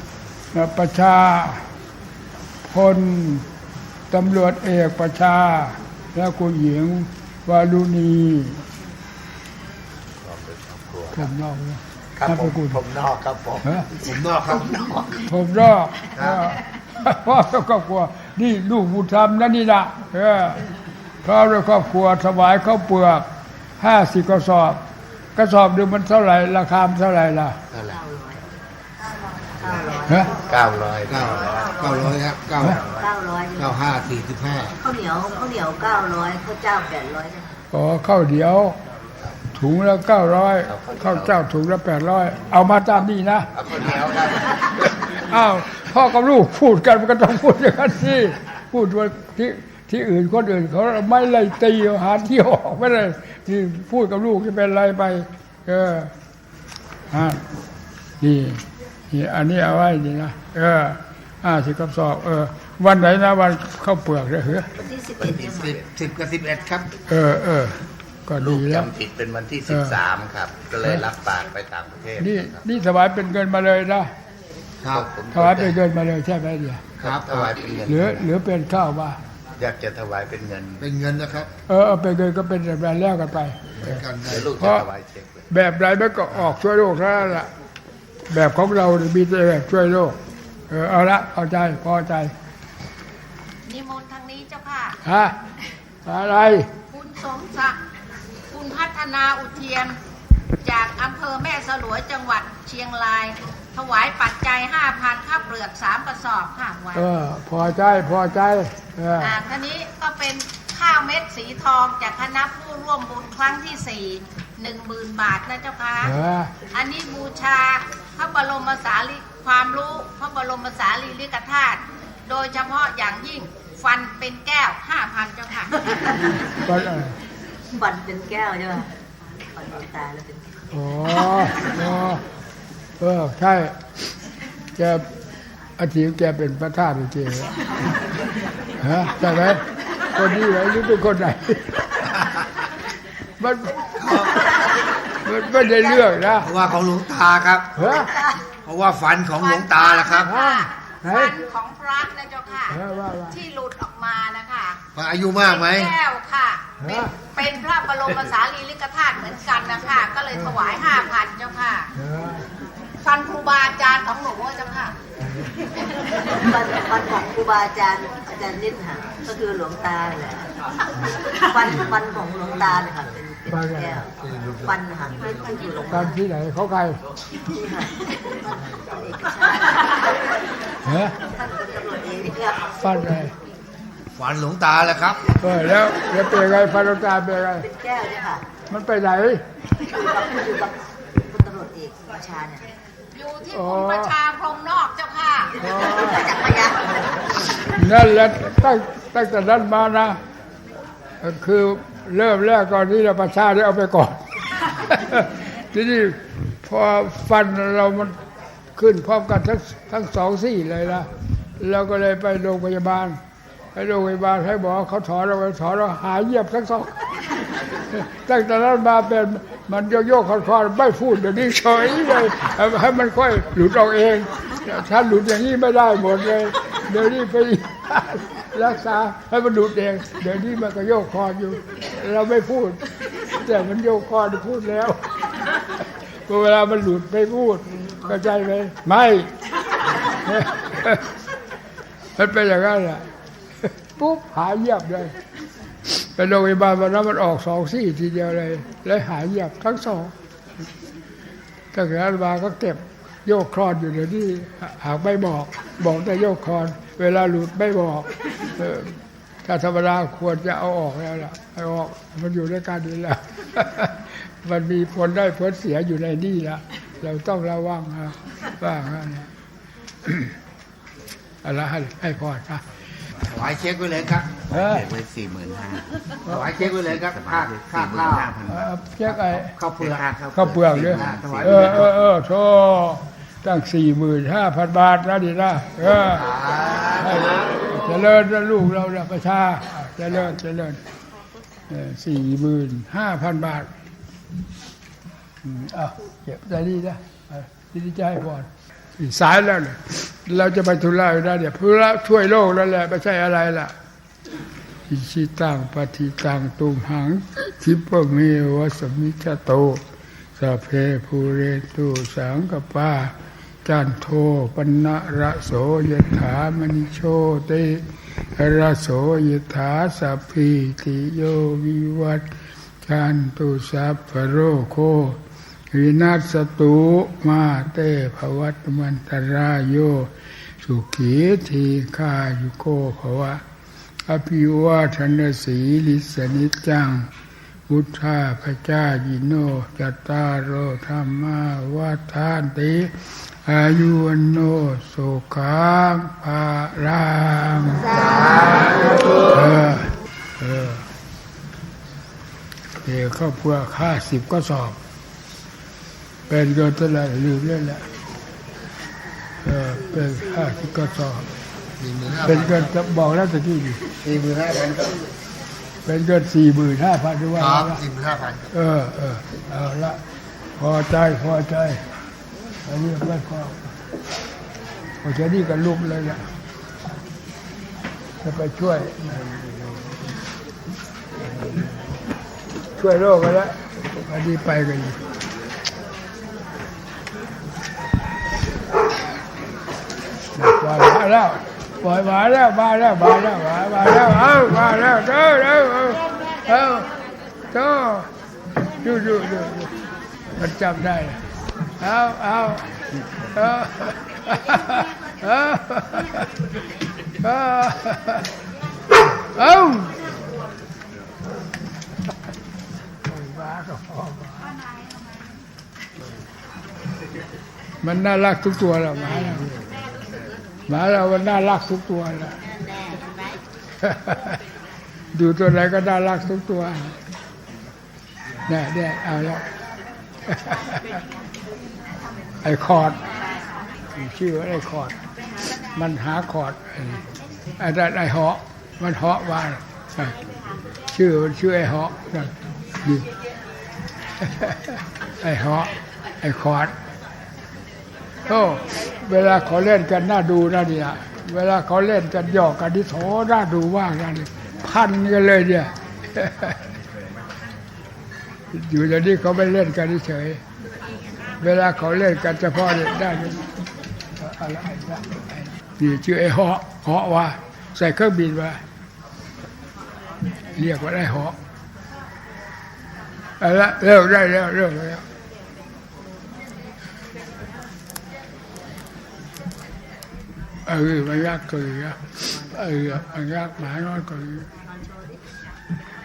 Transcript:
แล้วประชาพลตำรวจเอกประชา แล้วคุณหญิงวารุณี ขอบเป็นครอบครัว ผมนอกเลยครับนามผสมกุลผมนอกครับผมฮะผมนอกครับผมนอกครับเออพ่อแล้วครอบครัว นี่ลูกบุญธรรมนะนี่นะเออพร้อมด้วยครอบครัวถวายข้าวเปลือกห้าสิบกระสอบกระสอบหนึ่งมันเท่าไหร่ราคามันเท่าไหร่ล่ะเท่าไหร่เก้าร้อยฮะเก้าร้อยเก้าเก้าร้อยครับเก้าเก้าร้อยเก้าห้าสี่สิบห้าข้าวเหนียวข้าวเหนียวเก้าร้อยข้าวเจ้าแปดร้อยนะอ๋อข้าวเดียว ถุงละเก้าร้อยข้าวเจ้าถุงละแปดร้อยเอามาตามนี้นะเอาคนเดียวครับอ้าวพ่อกับลูกพูดกันมันก็ต้องพูดอย่างนั้นสิพูดว่าที่ที่อื่นคนอื่นเขาไม่ไล่ตีหาที่ออกไม่ได้ที่พูดกับลูกจะเป็นไรไป เออฮะนี่นี่อันนี้เอาไว้ดีนะเออห้าสิบกระสอบเออ วันไหนนะวันข้าวเปลือกเลยเหรอวันที่สิบวัเอ็นดที่จังหสิวัดบสิบกับสิบเอ็ดครับ เออเออ ก็ลูดีกแล้ว จำผิดเป็นวันที่เอสิบอสามครับ ก็เลยรับปากไปต่างประเทศนี่ครับนี่ถวายเป็นเงินมาเลยนะครับผมถวายเป็นเงินมาเลยใช่ไหมเดียครับถวายเป็นเงินหรือหรือเป็นข้าวมาอยากจะถวายเป็นเงินเป็นเงินนะครับเออเอาเป็นเงินก็เป็นแบบแล้วกันไป เหมือนกันเดี๋ยวลูกเพจะราะถวายเช็คเลยแบบไหนมันก็ออกช่วยโลกเท่านั้นแหละแบบของเราเนี่ยมีแต่แบบช่วยโลก เออเอาละเอาใจพอใจนิมนต์ทางนี้เจ้าค่ะฮะอะไร คุณสมศักดิ์ คุณพัฒนาอุเทียน จากอำเภอแม่สลวยจังหวัดเชียงราย ถวายปัจจัย5,000ข้าวเปลือก3กระสอบค่ะไว้เออ พอใจพอใจเอออ่าทีนี้ก็เป็นข้าวเม็ดสีทองจากคณะผู้ร่วมบุญครั้งที่4 10,000บาทนะเจ้าค่ะ เอออันนี้บูชาพระบรมสารีความรู้พระบรมสารีริกธาตุโดยเฉพาะอย่างยิ่งฟันเป็นแก้ว5,000เจ้าค่ะ ก็เออ ฟันเป็นแก้วใช่ไหมฟันเป็นตาแล้วเป็นแก้วอ๋ออ๋อเออใช่แกอาทิตย์แกเป็นพระธาตุจริงๆฮะใช่ไหมคนนี้ไหนหรือเป็นคนไหนมันมันไม่ได้เรื่องนะเพราะว่าของหลวงตาครับฮะเพราะว่าฝันของหลวงตาแหละครับฮะไหน ฟันของพระนะเจ้าค่ะ เออว่าว่า ที่หลุดออกมานะคะว่าอายุมากไหม เป็นแก้วค่ะ เป็นฮะเป็นพระบรมสารีริกธาตุเหมือนกันนะคะก็เลยถวายห้าพันเจ้าค่ะ เออฟันครูบาอาจารย์ของหนูอะเจ้าค่ะ ฟันฟันของครูบาอาจารย์อาจารย์นิดค่ะก็คือหลวงตาแหละฟันฟันของหลวงตาเนี่ยค่ะเป็น เป็นแก้วฟันหักไม่ที่อยู่ลงตามที่ไหนเขาใครนี่ค่ะท่านเอกชาติฮะท่านเป็นตำรวจเอกเนี่ยฟันอะไรฝันหลวงตาแหละครับ เออแล้วแล้วเป็นไงฟันตาเป็นไงเป็นแก้วเนี่ยค่ะมันไปไหน อยู่กับอยู่กับพลตำรวจเอกประชาเนี่ยอยู่ที่คุณประชาพรหมนอกเจ้าค่ะจากพยานั่นแหละตั้งตั้งแต่นั้นมานะคือ เริ่มแรกก่อนนี้เราประชาได้เอาไปก่อน ทีนี้พอฟันเรามันขึ้นพร้อมกันทั้งทั้งสองซี่เลยนะเราก็เลยไปโรงพยาบาล ไปโรงพยาบาลให้หมอเขาถอนเราไปถอนเราหายเยียบทั้งสองตั้งแต่นั้นมาเป็นมันโยโยกคอนๆไม่พูดเดี๋ยวนี้เฉยเลยให้ให้มันค่อยหลุดออกเอง ถ้าหลุดอย่างนี้ไม่ได้หมดเลย เดี๋ยวนี้ไป รักษาให้มันหลุดเองเดี๋ยวนี้มันก็โยกคออยู่ เราไม่พูด แต่มันโยกคอพูดแล้วเวลามันหลุดไม่พูดเข้าใจไหมไม่มันเป็นอย่างนั้นแหละปุ๊บหายเยียบเลยไปโรงพยาบาลวันนั้นมันออกสองซี่ทีเดียวเลย แล้วหายเยียบทั้งสองตั้งแต่นั้นมาก็เก็บโยกคลอนอยู่เดี๋ยวนี้หากไม่บอก บอกแต่โยกคลอน เวลาหลุดไม่บอกเออถ้าธรรมดาควรจะเอาออกแล้วล่ะเอาออกมันอยู่ด้วยกันนี่แหละมันมีผลได้ผลเสียอยู่ในนี่ละเราต้องระวังนะว่างั้นนะอะไรให้ให้พอนะถวายเช็คไว้เลยครับเออเด็กไว้สี่หมื่นห้าถวายเช็คไว้เลยครับค่าค่าสี่หมื่นข้าวห้าพันเอ่บาทอเช็คไอ้ข้าวเปลือกข้าวเปลือกเนี่ยถวายเออเออเออโธ่ตั้งสี่หมื่นห้าพันบาทนะดีนะเออให้ เจริญนะลูกเราเนี่ยประชาเจริญเจริญสี่หมื่นห้าพันบาทอืมเอ้าเก็บใจดีนะดีใจให้พรอีกสายแล้วเนี่ยเราจะไปทุระอยู่นะเนี่ยเพื่อช่วยโลกนั่นแหละไม่ใช่อะไรล่ะอิชิตังปฏิตังตุมหังทิปเมวสมิจโตสพเพภูเรตุสังกปา จันโทปนะระโสยถามณิโชติระโสยถาสัพพิติโยวิวัตจันตุสัพพโรโควินาศตุมาเตภวัตมันตรายโย สุขีทีคายุโกภวะ อภิวาทนสีลิสนิจัง พุทธาพระเจ้ายิโนจตตารโอธรรมาวาทานติอายุวันโนสุขังภาลังเออเออเดี๋ยวเข้าเพื่อค่าสิบก็สอบ เป็นเกินเท่าไรลืมเล่นแหละเออเป็นห้าสิบก็สอบ เป็นเกินจะบอกแล้วตะกี้ดิสี่หมื่นห้าพัน เป็นเกินสี่หมื่นห้าพันหรือว่าครับอะไรวะสี่หมื่นห้าพันเออเออเอาละพอใจพอใจอันนี้ไม่พอพอใจนี่ก็ลุกเลยนะจะไปช่วย ช่วยโลกกันแล้วอันนี้ไปกันอยู่ปล่อยมาแล้ว ปล่อยมาแล้วมาแล้วมาแล้วมามาแล้วเอามาแล้วเด้อเด้อเอาเอาต่อดูดูดูมันจำได้เอาเอาเอาเอาเอาเอมันน่ารักทุกตัวแล้วมาเรา หมาเรามันน่ารักทุกตัวแล้วดูตัวไหนก็น่ารักทุกตัวเนี่ยเนี่ยเอาแล้วไอ้คอร์ดชื่อว่าไอ้คอร์ดมันหาคอร์ดไอ้นั่นไอ้เหาะมันเหาะว่าชื่อมันชื่อไอ้เหาะนั่นนี่ไอ้เหาะไอ้คอร์ดโอ้ เวลาเขาเล่นกันน่าดูนะเนี่ย เวลาเขาเล่นกันหยอกกันที่โถน่าดูว่ากนะนี่พันกันเลยเนี่ย อยู่อย่างนี้เขาไม่เล่นกันเฉย เวลาเขาเล่นกันเฉพาะเล่นได้นี่อะไรนี่ชื่อไอ้เหาะเหาะว่า ใส่เครื่องบินว่าเรียกว่าไอ้เหาะเอาละเร็วได้แล้วเร็วแล้ว เออมันยาก